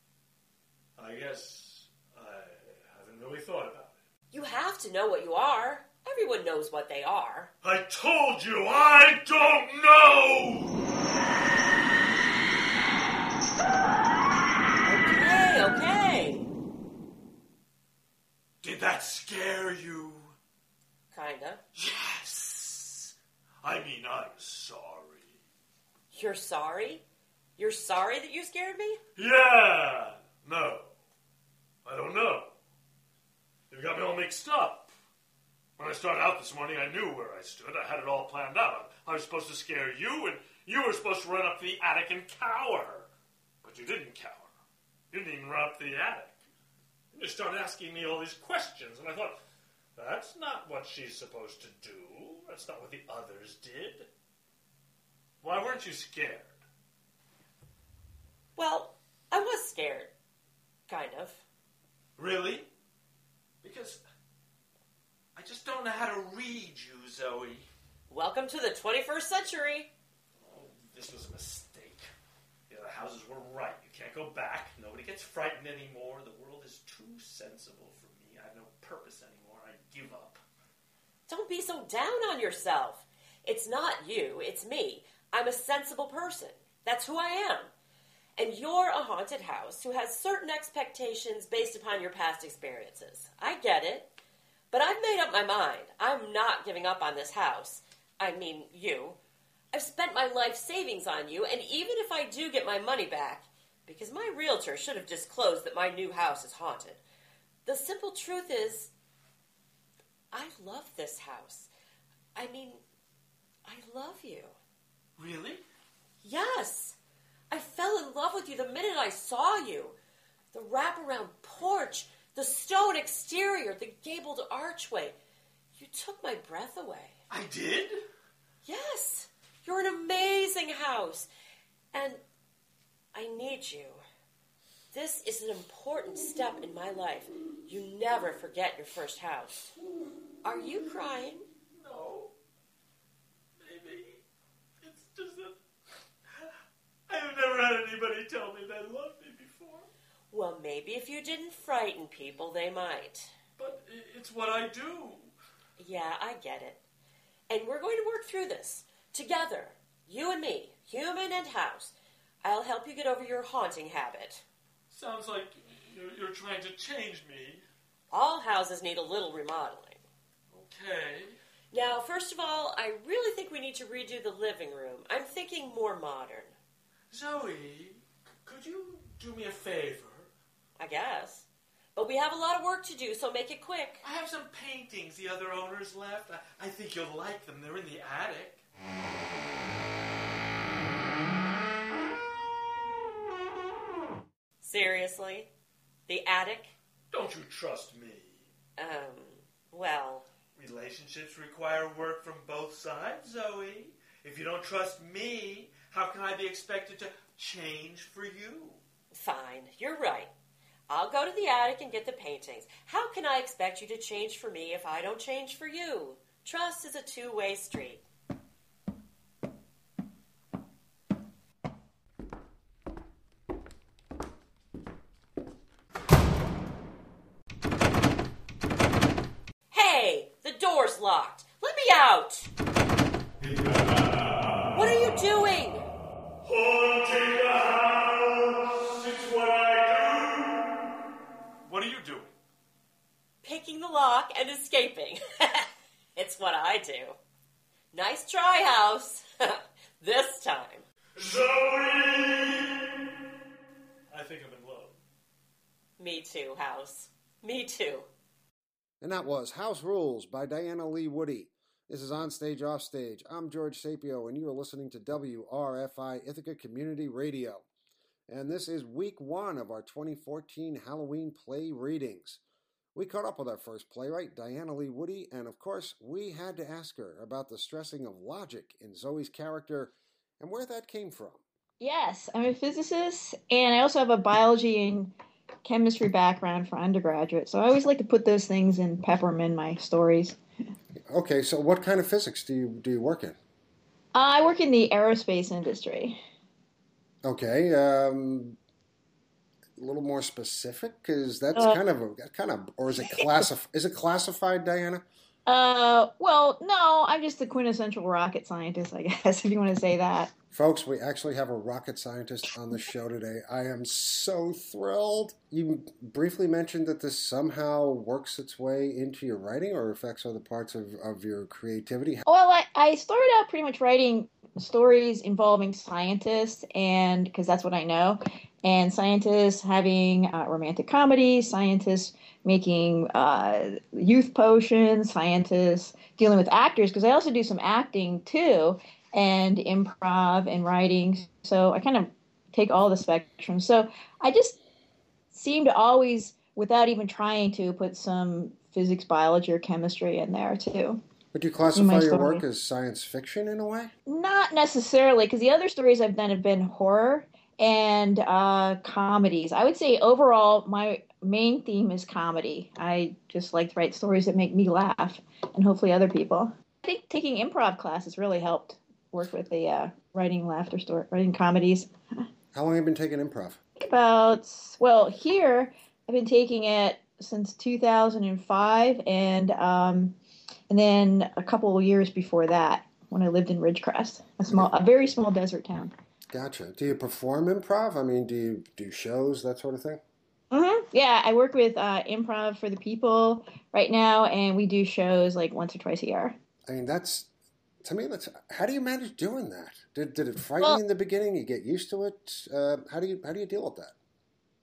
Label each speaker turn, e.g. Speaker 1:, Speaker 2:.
Speaker 1: I guess I haven't really thought about it.
Speaker 2: You have to know what you are. Everyone knows what they are.
Speaker 1: I told you I don't know!
Speaker 2: Okay, okay.
Speaker 1: Did that scare you?
Speaker 2: Kinda.
Speaker 1: Yes! I mean, I'm sorry.
Speaker 2: You're sorry? You're sorry that you scared me?
Speaker 1: Yeah! No. I don't know. You got me all mixed up. When I started out this morning, I knew where I stood. I had it all planned out. I was supposed to scare you, and you were supposed to run up to the attic and cower. But you didn't cower. You didn't even run up to the attic. You just started asking me all these questions, and I thought, that's not what she's supposed to do. That's not what the others did. Why weren't you scared?
Speaker 2: Well, I was scared. Kind of.
Speaker 1: Really? Because just don't know how to read you, Zoe.
Speaker 2: Welcome to the 21st century.
Speaker 1: Oh, this was a mistake. The other houses were right. You can't go back. Nobody gets frightened anymore. The world is too sensible for me. I have no purpose anymore. I give up.
Speaker 2: Don't be so down on yourself. It's not you, it's me. I'm a sensible person. That's who I am. And you're a haunted house who has certain expectations based upon your past experiences. I get it. But I've made up my mind. I'm not giving up on this house. I mean, you. I've spent my life savings on you, and even if I do get my money back, because my realtor should have disclosed that my new house is haunted, the simple truth is, I love this house. I mean, I love you.
Speaker 1: Really?
Speaker 2: Yes. I fell in love with you the minute I saw you. The wraparound porch, the stone exterior, the gabled archway. You took my breath away.
Speaker 1: I did?
Speaker 2: Yes. You're an amazing house. And I need you. This is an important step in my life. You never forget your first house. Are you crying?
Speaker 1: No. Maybe. It's just that I've never had anybody tell me they before.
Speaker 2: Well, maybe if you didn't frighten people, they might.
Speaker 1: But it's what I do.
Speaker 2: Yeah, I get it. And we're going to work through this together. You and me, human and house. I'll help you get over your haunting habit.
Speaker 1: Sounds like you're, trying to change me.
Speaker 2: All houses need a little remodeling.
Speaker 1: Okay.
Speaker 2: Now, first of all, I really think we need to redo the living room. I'm thinking more modern,
Speaker 1: Zoe, could you do me a favor?
Speaker 2: I guess. But we have a lot of work to do, so make it quick.
Speaker 1: I have some paintings the other owners left. I, I think you'll like them. They're in the attic.
Speaker 2: Seriously? The attic?
Speaker 1: Don't you trust me?
Speaker 2: Um, well,
Speaker 1: Relationships require work from both sides, Zoe. If you don't trust me, how can I be expected to change for you?
Speaker 2: fine. You're right. I'll go to the attic and get the paintings. How can I expect you to change for me if I don't change for you? Trust is a two way street.
Speaker 3: Was House Rules by Diana Lee Woody. This is On Stage Off Stage. I'm George Sapio, and you are listening to WRFI Ithaca Community Radio. And this is week one of our 2014 Halloween play readings. We caught up with our first playwright, Diana Lee Woody, and of course, we had to ask her about the stressing of logic in Zoe's character and where that came from.
Speaker 4: Yes, I'm a physicist, and I also have a biology and chemistry background for undergraduate. So I always like to put those things and pepper them in my stories.
Speaker 3: Okay, so what kind of physics do you do you work in?
Speaker 4: Uh, I work in the aerospace industry.
Speaker 3: Okay, um, a little more specific because that's
Speaker 4: Uh,
Speaker 3: kind of a kind of or is it classif is it classified, Diana?
Speaker 4: Uh, well, no, I'm just the quintessential rocket scientist, I guess, if you want to say that.
Speaker 3: Folks, we actually have a rocket scientist on the show today. I am so thrilled. You briefly mentioned that this somehow works its way into your writing or affects other parts of, of your creativity.
Speaker 4: Well, I, I started out pretty much writing stories involving scientists, and because that's what I know, and scientists having uh, romantic comedy, scientists making uh, youth potions, scientists dealing with actors, because I also do some acting too, and improv and writing. So I kind of take all the spectrum. So I just seem to always, without even trying to, put some physics, biology, or chemistry in there too.
Speaker 3: Would you classify your work as science fiction in a way?
Speaker 4: Not necessarily, because the other stories I've done have been horror and uh, comedies. I would say overall, my main theme is comedy. I just like to write stories that make me laugh, and hopefully other people. I think taking improv classes really helped work with the uh, writing laughter story, writing comedies.
Speaker 3: How long have you been taking improv?
Speaker 4: About well, here I've been taking it since 2005, and um, and then a couple of years before that when I lived in Ridgecrest, a small, a very small desert town.
Speaker 3: Gotcha. Do you perform improv? I mean, do you do shows, that sort of thing?
Speaker 4: Hmm Yeah, I work with uh, Improv for the People right now, and we do shows like once or twice a year.
Speaker 3: I mean, that's to me. That's how do you manage doing that? Did did it frighten
Speaker 4: Well-
Speaker 3: you in the beginning? You get used to it. Uh, how do you how do you deal with that?